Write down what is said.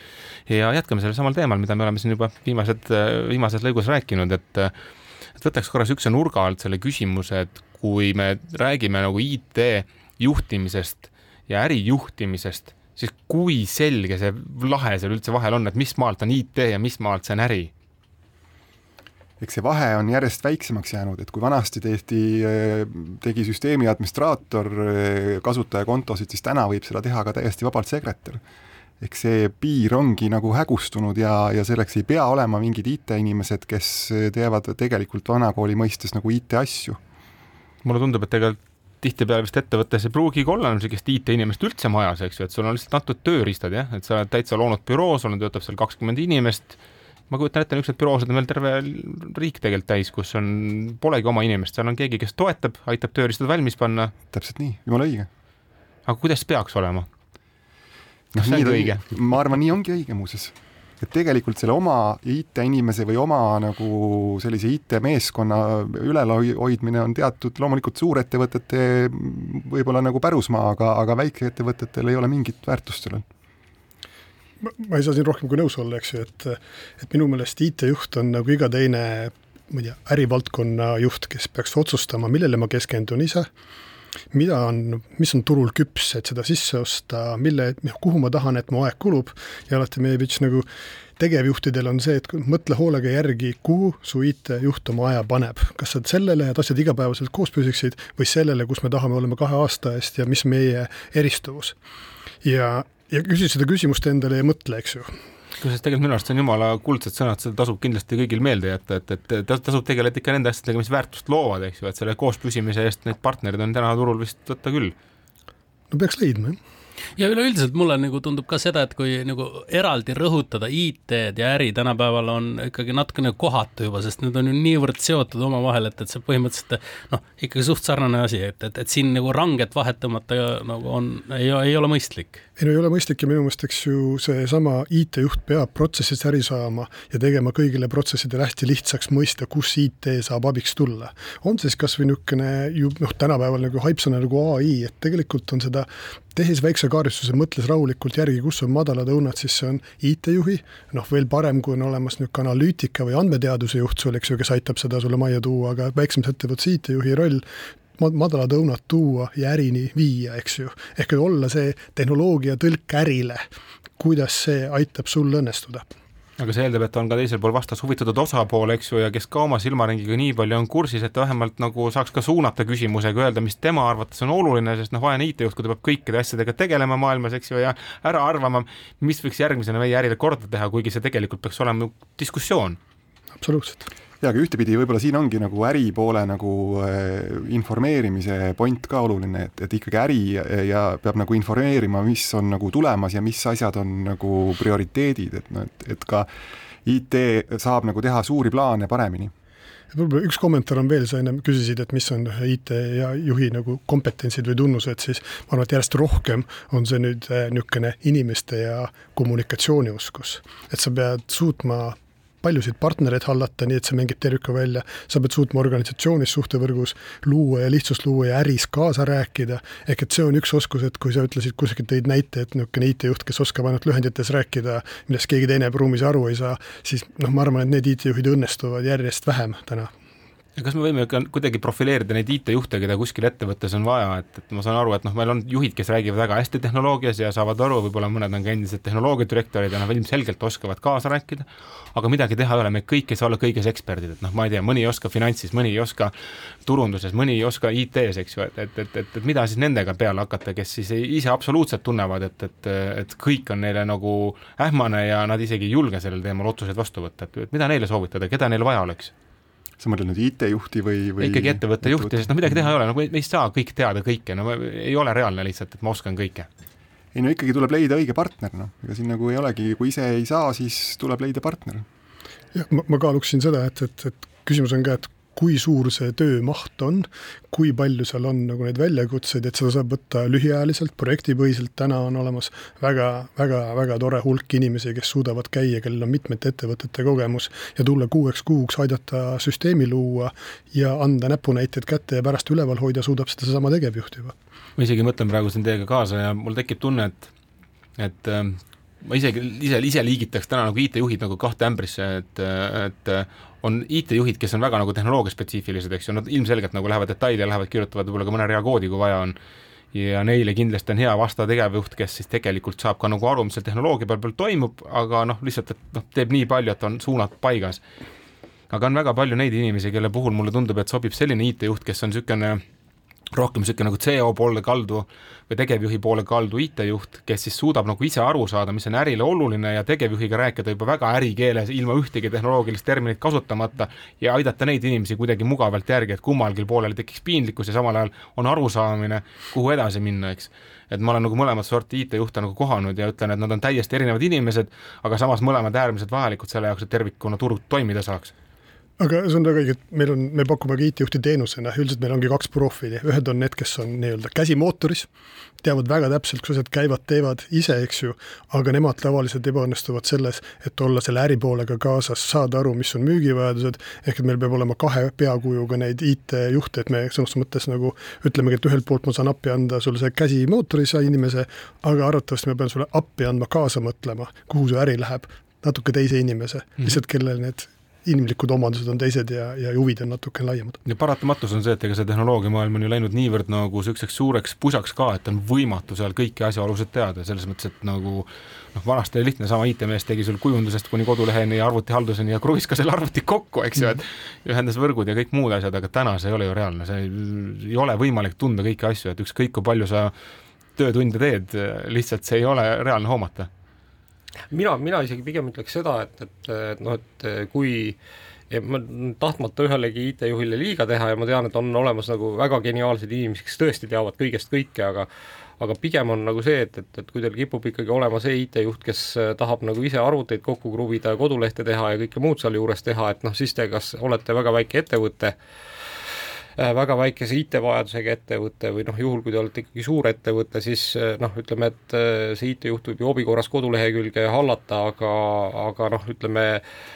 ja jätkame sellel samal teemal, mida me oleme siin juba viimased, viimases lõigus rääkinud, et et võtaks korra niisuguse nurga alt selle küsimuse, et kui me räägime nagu IT juhtimisest ja ärijuhtimisest, siis kui selge see lahe seal üldse vahel on, et mis maalt on IT ja mis maalt see on äri? eks see vahe on järjest väiksemaks jäänud, et kui vanasti tehti, tegi süsteemi administraator kasutajakontosid, siis täna võib seda teha ka täiesti vabalt sekretär. eks see piir ongi nagu hägustunud ja, ja selleks ei pea olema mingid IT-inimesed, kes teevad tegelikult vanakooli mõistes nagu IT-asju. mulle tundub, et tegelikult tihtipeale vist ettevõttes ei pruugigi olla niisugust IT-inimest üldse majas, eks ju, et sul on lihtsalt antud tööriistad jah, et sa oled täitsa loonud büroo, sul on, töötab seal kakskümmend inimest, ma kujutan ette, niisuguseid büroosid on veel terve riik tegelikult täis, kus on, polegi oma inimest, seal on keegi, kes toetab, aitab tööriistad valmis panna. täpselt nii, jumala õige. aga kuidas peaks olema? noh, nii ta õige. ma arvan, nii ongi õige muuseas et tegelikult selle oma IT-inimese või oma nagu sellise IT-meeskonna ülalhoidmine on teatud loomulikult suurettevõtete võib-olla nagu pärusmaa, aga, aga väikeettevõtetel ei ole mingit väärtust sellel. Ma ei saa siin rohkem kui nõus olla, eks ju, et et minu meelest IT-juht on nagu iga teine ma ei tea, ärivaldkonna juht, kes peaks otsustama, millele ma keskendun ise mida on, mis on turul küps, et seda sisse osta, mille, kuhu ma tahan, et mu aeg kulub ja alati meie pitch nagu tegevjuhtidel on see, et mõtle hoolega järgi, kuhu su IT-juht oma aja paneb. kas sa sellele, et asjad igapäevaselt koos püsiksid või sellele, kus me tahame olema kahe aasta eest ja mis meie eristuvus. ja, ja küsi seda küsimust endale ja mõtle, eks ju kusjuures tegelikult minu arust on jumala kuldsed sõnad, seda tasub kindlasti kõigil meelde jätta, et, et tasub tegeleda ikka nende asjadega, mis väärtust loovad, eks ju, et selle koos püsimise eest neid partnereid on täna turul vist võtta küll. no peaks leidma, jah ja üleüldiselt mulle nagu tundub ka seda, et kui nagu eraldi rõhutada IT-d ja äri tänapäeval on ikkagi natukene kohatu juba, sest need on ju niivõrd seotud omavahel, et, et see põhimõtteliselt noh, ikkagi suht sarnane asi, et, et, et siin nagu ranget vahet tõmmata nagu on, ei, ei ole mõistlik. ei no ei ole mõistlik ja minu meelest, eks ju, seesama IT-juht peab protsessist äri saama ja tegema kõigile protsessidele hästi lihtsaks mõista, kus IT saab abiks tulla. on siis kas või niisugune ju noh, tänapäeval nagu haipsõna nagu ai, et tegelikult on seda tehes väikse kaardistuse, mõtles rahulikult järgi, kus on madalad õunad, siis see on IT-juhi, noh, veel parem, kui on olemas niisugune analüütika või andmeteaduse juht sul, eks ju, kes aitab seda sulle majja tuua, aga väiksemas ettevõttes IT-juhi roll madalad õunad tuua ja ärini viia, eks ju. ehk olla see tehnoloogia tõlk ärile, kuidas see aitab sul õnnestuda aga see eeldab, et on ka teisel pool vastas huvitatud osapool, eks ju, ja kes ka oma silmaringiga nii palju on kursis, et vähemalt nagu saaks ka suunata küsimusega, öelda, mis tema arvates on oluline, sest noh, vaene IT-juht, kui ta peab kõikide asjadega tegelema maailmas, eks ju, ja ära arvama, mis võiks järgmisena meie ärile korda teha, kuigi see tegelikult peaks olema diskussioon. absoluutselt jaa, aga ühtepidi võib-olla siin ongi nagu äripoole nagu äh, informeerimise point ka oluline, et, et ikkagi äri ja peab nagu informeerima, mis on nagu tulemas ja mis asjad on nagu prioriteedid, et noh, et, et ka IT saab nagu teha suuri plaane paremini võib-olla üks kommentaar on veel, sa ennem küsisid, et mis on IT ja juhi nagu kompetentsid või tunnused, siis ma arvan, et järjest rohkem on see nüüd äh, niisugune inimeste ja kommunikatsioonioskus. et sa pead suutma paljusid partnereid hallata, nii et see mängib terviku välja. sa pead suutma organisatsioonis, suhtevõrgus luua ja lihtsust luua ja äris kaasa rääkida. ehk et see on üks oskus, et kui sa ütlesid kuskilt tõid näite, et niisugune IT-juht, kes oskab ainult lühendites rääkida, millest keegi teine ruumis aru ei saa, siis noh, ma arvan, et need IT-juhid õnnestuvad järjest vähem täna kas me võime ka kuidagi profileerida neid IT-juhte, keda kuskil ettevõttes on vaja, et, et ma saan aru, et noh, meil on juhid, kes räägivad väga hästi tehnoloogias ja saavad aru, võib-olla mõned on ka endised tehnoloogiadirektorid ja nad ilmselgelt oskavad kaasa rääkida, aga midagi teha ei ole, me kõik ei saa olla kõiges eksperdid, et noh, ma ei tea, mõni ei oska finantsis, mõni ei oska turunduses, mõni ei oska IT-s, eks ju, et, et, et, et, et mida siis nendega peale hakata, kes siis ise absoluutselt tunnevad, et, et, et kõik on neile nagu ähmane ja nad isegi ei julge sellel teemal otsuseid vastu võtta, et mida neile soovitada, keda neil vaja oleks? Sa mõtled nüüd IT-juhti või, või ikkagi ettevõtte juhti, sest no midagi teha ei ole, no me ei saa kõik teada kõike, no ei ole reaalne lihtsalt, et ma oskan kõike. ei no ikkagi tuleb leida õige partner, noh, ega siin nagu ei olegi, kui ise ei saa, siis tuleb leida partner. jah, ma, ma kaaluksin seda, et, et, et küsimus on ka, et kui suur see töömaht on, kui palju seal on nagu neid väljakutseid, et seda saab võtta lühiajaliselt, projektipõhiselt, täna on olemas väga, väga, väga tore hulk inimesi, kes suudavad käia, kellel on mitmete ettevõtete kogemus ja tulla kuueks kuuks, aidata süsteemi luua ja anda näpunäiteid kätte ja pärast üleval hoida suudab seda seesama tegevjuht juba. ma isegi mõtlen praegu siin teiega kaasa ja mul tekib tunne, et, et ähm, ma isegi ise, ise liigitaks täna nagu IT-juhid nagu kahte ämbrisse, et, et on IT-juhid, kes on väga nagu tehnoloogiaspetsiifilised, eks ju, nad ilmselgelt nagu lähevad detaili ja lähevad, kirjutavad võib-olla ka mõne rea koodi, kui vaja on, ja neile kindlasti on hea vastav tegevjuht, kes siis tegelikult saab ka nagu aru, mis seal tehnoloogia peal, peal toimub, aga noh, lihtsalt, et noh, teeb nii palju, et on suunad paigas. aga on väga palju neid inimesi, kelle puhul mulle tundub, et sobib selline IT-juht, kes on niisugune rohkem niisugune nagu CEO poole kaldu või tegevjuhi poole kaldu IT-juht, kes siis suudab nagu ise aru saada, mis on ärile oluline ja tegevjuhiga rääkida juba väga ärikeeles, ilma ühtegi tehnoloogilist terminit kasutamata ja aidata neid inimesi kuidagi mugavalt järgi, et kummalgi poolel tekiks piinlikkus ja samal ajal on arusaamine, kuhu edasi minna, eks. Et ma olen nagu mõlemat sorti IT-juhte nagu kohanud ja ütlen, et nad on täiesti erinevad inimesed, aga samas mõlemad äärmiselt vajalikud selle jaoks, et tervikuna turg toimida saaks aga see on väga õige, et meil on, me pakume ka IT-juhti teenusena, üldiselt meil ongi kaks profiili, ühed on need, kes on nii-öelda käsimootoris, teavad väga täpselt, kuidas asjad käivad, teevad ise, eks ju, aga nemad tavaliselt ebaõnnestuvad selles, et olla selle äripoolega kaasas, saada aru, mis on müügivajadused, ehk et meil peab olema kahe peakujuga neid IT-juhte, et me sõnas mõttes nagu ütlemegi, et ühelt poolt ma saan appi anda sulle see käsimootoris inimese, aga arvatavasti ma pean sulle appi andma kaasa mõtlema, kuhu su äri läheb, natuke teise inimese mm, -hmm. lihtsalt kellel need inimlikud omadused on teised ja, ja huvid on natuke laiemad. ja paratamatus on see, et ega see tehnoloogiamaailm on ju läinud niivõrd nagu niisuguseks suureks pusaks ka, et on võimatu seal kõiki asjaolusid teada, selles mõttes, et nagu noh, vanasti oli lihtne, sama IT-mees tegi sul kujundusest kuni koduleheni ja arvutihalduseni ja kruvis ka selle arvuti kokku, eks ju, et ühendas võrgud ja kõik muud asjad, aga täna see ei ole ju reaalne, see ei ole võimalik tunda kõiki asju, et ükskõik kui palju sa töötunde teed, lihtsalt see ei ole reaalne hoomata mina, mina isegi pigem ütleks seda, et, et, et noh, et kui ja ma tahtmata ühelegi IT-juhile liiga teha ja ma tean, et on olemas nagu väga geniaalsed inimesed, kes tõesti teavad kõigest kõike, aga aga pigem on nagu see, et, et, et kui teil kipub ikkagi olema see IT-juht, kes tahab nagu ise arvuteid kokku kruvida ja kodulehte teha ja kõike muud sealjuures teha, et noh, siis te kas olete väga väike ettevõte, Äh, väga väikese IT-vajadusega ettevõte või noh, juhul kui te olete ikkagi suur ettevõte, siis äh, noh, ütleme, et äh, see IT-juht võib ju hobi korras kodulehekülge hallata, aga, aga noh, ütleme